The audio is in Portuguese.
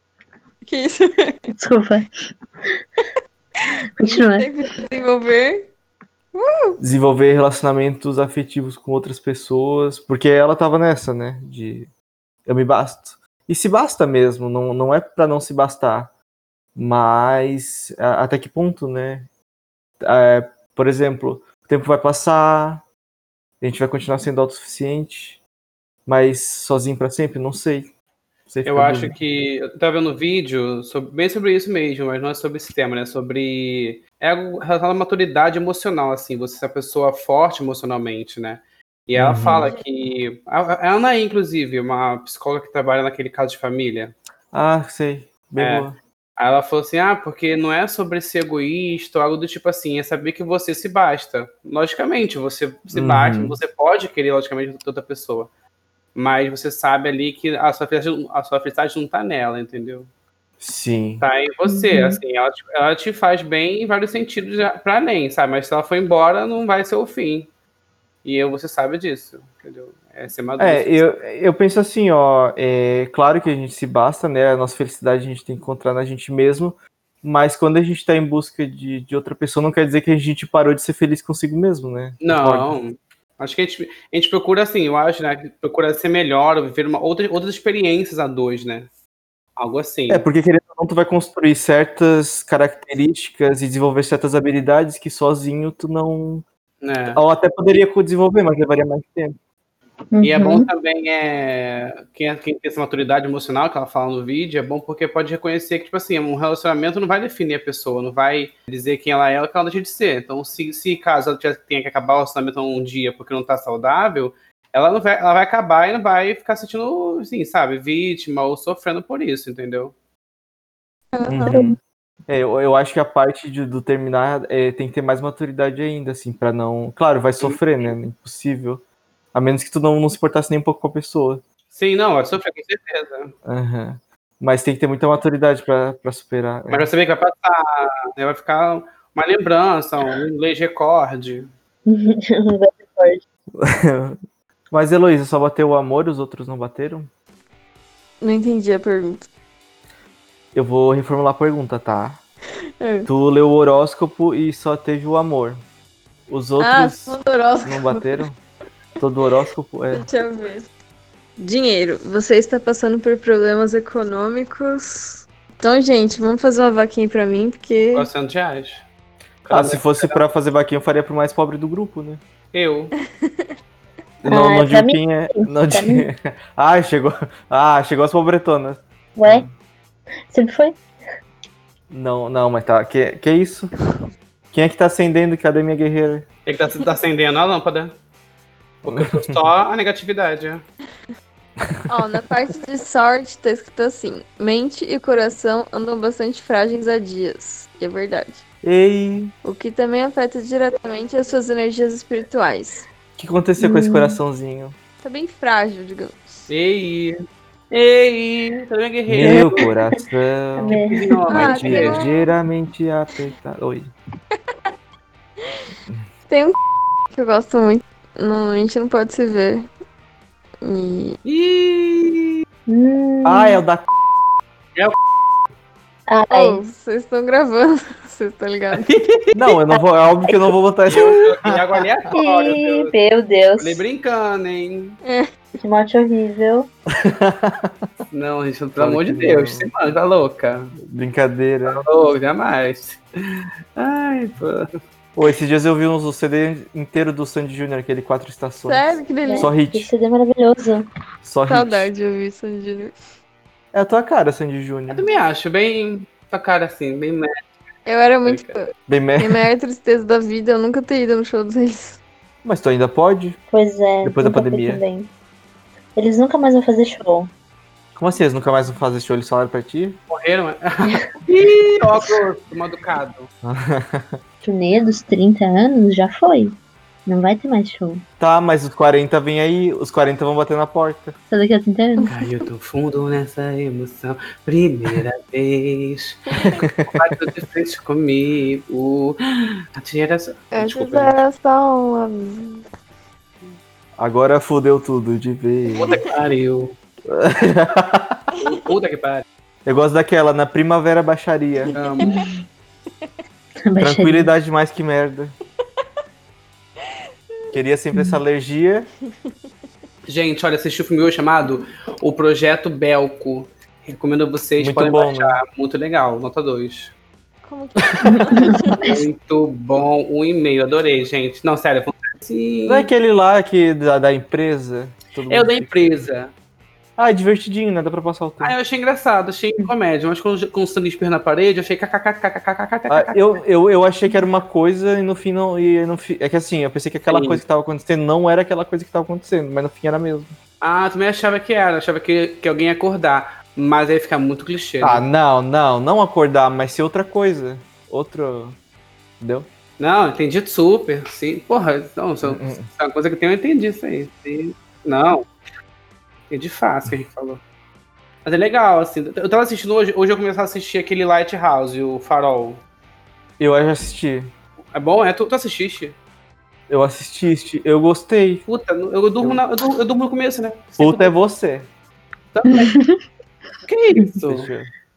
Que isso? Desculpa. Continua. Tem que desenvolver. desenvolver relacionamentos afetivos com outras pessoas, porque ela tava nessa, né? De eu me basto. E se basta mesmo, não, não é pra não se bastar. Mas a- até que ponto, né? É, por exemplo, o tempo vai passar, a gente vai continuar sendo autossuficiente, mas sozinho pra sempre? Não sei. Você Eu fica acho dúvida. que. Eu tava vendo um vídeo sobre- bem sobre isso mesmo, mas não é sobre esse tema, né? Sobre. É algo relacionado à maturidade emocional, assim, você ser a pessoa forte emocionalmente, né? E ela Uhum. fala que. A a Anaí, inclusive, uma psicóloga que trabalha naquele caso de família. Ah, sei. Bem É. boa. Aí ela falou assim: ah, porque não é sobre ser egoísta ou algo do tipo assim, é saber que você se basta. Logicamente, você se Uhum. bate, você pode querer, logicamente, outra pessoa. Mas você sabe ali que a sua felicidade, a sua felicidade não tá nela, entendeu? Sim. Tá em você. Uhum. Assim, ela, te- ela te faz bem em vários sentidos já- pra além, sabe? Mas se ela for embora, não vai ser o fim. E eu- você sabe disso, entendeu? É ser maduro. É, eu, eu penso assim, ó, é claro que a gente se basta, né? A nossa felicidade a gente tem que encontrar na gente mesmo, mas quando a gente tá em busca de, de outra pessoa, não quer dizer que a gente parou de ser feliz consigo mesmo, né? Não. Acho que a gente, a gente procura, assim, eu acho, né? que Procura ser melhor, viver uma, outra, outras experiências a dois, né? Algo assim. É, porque querendo ou não, tu vai construir certas características e desenvolver certas habilidades que sozinho tu não. né? Ou até poderia co- desenvolver, mas levaria mais tempo. E é bom Uhum. também, é, quem, é- quem tem essa maturidade emocional que ela fala no vídeo, é bom porque pode reconhecer que, tipo assim, um relacionamento não vai definir a pessoa, não vai dizer quem ela é ou o que ela deixa de ser. Então, se, se caso ela tiver- tenha que acabar o relacionamento um dia porque não tá saudável, ela, não vai, ela vai acabar e não vai ficar sentindo, assim, sabe, vítima ou sofrendo por isso, entendeu? Uhum. É, eu, eu acho que a parte de- do terminar é, tem que ter mais maturidade ainda, assim, pra não. Claro, vai sofrer, né? Impossível. A menos que tu não, não se portasse nem um pouco com a pessoa. Sim, não, vai sofrer com É. certeza. Aham. Mas tem que ter muita maturidade pra pra superar. é. Mas vai saber que vai passar, né? vai ficar uma lembrança, um inglês recorde. Mas, Heloísa, só bateu o amor e os outros não bateram? Não entendi a pergunta. Eu vou reformular a pergunta, tá? É. Tu leu o horóscopo e só teve o amor. Os Ah, outros sou dorosa. não bateram? Todo horóscopo é. Deixa eu ver. Dinheiro. Você está passando por problemas econômicos. Então, gente, vamos fazer uma vaquinha pra mim, porque. 400 reais. Ah, se fosse pra fazer vaquinha, eu faria pro mais pobre do grupo, né? Eu. Eu Não, Ah, não pra digo mim, quem é. Não pra digo... Ah, chegou. Ah, chegou as pobretonas. Ué? Sempre foi? Não, não, mas tá. Que, que isso? Quem é que tá acendendo? Cadê minha guerreira? Ele tá, tá acendendo a lâmpada. Porque eu tô só a negatividade. né? Ó, na parte de sorte tá escrito assim: mente e coração andam bastante frágeis há dias. E é verdade. Ei, O que também afeta diretamente as suas energias espirituais. o que aconteceu com esse Hum. coraçãozinho? Tá bem frágil, digamos. Ei! Ei! Tá bem, guerreiro? Meu coração. Cadê? Ignora, Ah, Mas que guerreiro. legal. ligeiramente apertado. Oi. Hum. Tem um que eu gosto muito. Normalmente não pode se ver. E. Ih! Hum, Ah, é o da. c****. ai, É Oh, vocês estão gravando, vocês estão ligados? Não, eu não vou. É óbvio que eu não vou botar isso. E água aleatória, Ih, Deus. meu Deus. Falei brincando, hein? Que morte horrível. Não, gente, pelo Claro amor que de Deus. não. Você mano, tá louca. Brincadeira. Tá louca, jamais. Ai, pô. Ô, esses dias eu vi uns, o CD inteiro do Sandy Júnior, aquele quatro estações. Sério, que delícia. Só Que hit. CD maravilhoso. Só hit. Saudade de ouvir Sandy Júnior. É a tua cara, Sandy Eu Júnior. também acho bem. Tua cara assim, bem leve. Eu era muito fã. Bem merda. Minha maior tristeza da vida, eu nunca ter ido no show deles. Mas tu ainda pode? Pois é. Depois da nunca fui pandemia. também. Eles nunca mais vão fazer show. Como assim? Eles nunca mais vão fazer show, eles falaram pra ti? Morreram? é? Ih, óculos, mal educado. Turnê dos 30 anos já foi. Não vai ter mais show. Tá, mas os 40 vêm aí, os 40 vão bater na porta. Só daqui a 30 anos. Caiu do fundo nessa emoção, primeira vez. Bateu de frente comigo. A geração. Essa Desculpa, gente. geração, amigo. Agora fodeu tudo de vez. Puta que pariu. Puta que pariu. Eu gosto daquela, na primavera baixaria. Amo. Baixaria. Tranquilidade mais que merda. Queria sempre essa alergia. Gente, olha, assisti o filme hoje é chamado O Projeto Belco. Recomendo a vocês, Muito podem bom, né? baixar. Muito legal, nota 2. Como que é? Muito bom, um e-mail, adorei, gente. Não, sério, vamos- Sim. Não é aquele lá que da, da empresa? Todo É o mundo da fica- empresa. Ah, é divertidinho, né? Dá pra passar o tempo. Ah, eu achei engraçado, achei Hum. comédia, mas quando com o sangue espirro na parede, eu achei Ah, kkkkkkkkk. eu, eu, eu achei que era uma coisa e no fim não. E no fim, é que assim, eu pensei que aquela Sim. coisa que tava acontecendo não era aquela coisa que tava acontecendo, mas no fim era mesmo. Ah, eu também achava que era, achava que, que alguém ia acordar. Mas aí fica muito clichê. Ah, né? não, não, não acordar, mas ser outra coisa. Outro. Entendeu? Não, entendi super. Sim. Porra, então, se Hum, eu- se é uma coisa que eu tenho, eu entendi isso aí. Sim. Não. Entendi fácil o que a gente falou. Mas é legal, assim. Eu tava assistindo hoje, hoje eu comecei a assistir aquele Lighthouse, o Farol. Eu já assisti. É bom? É? Tu, tu assististe? Eu assisti, eu gostei. Puta, eu durmo, na- eu durmo, eu durmo no começo, né? Puta é você. Também. que isso? Deixa eu-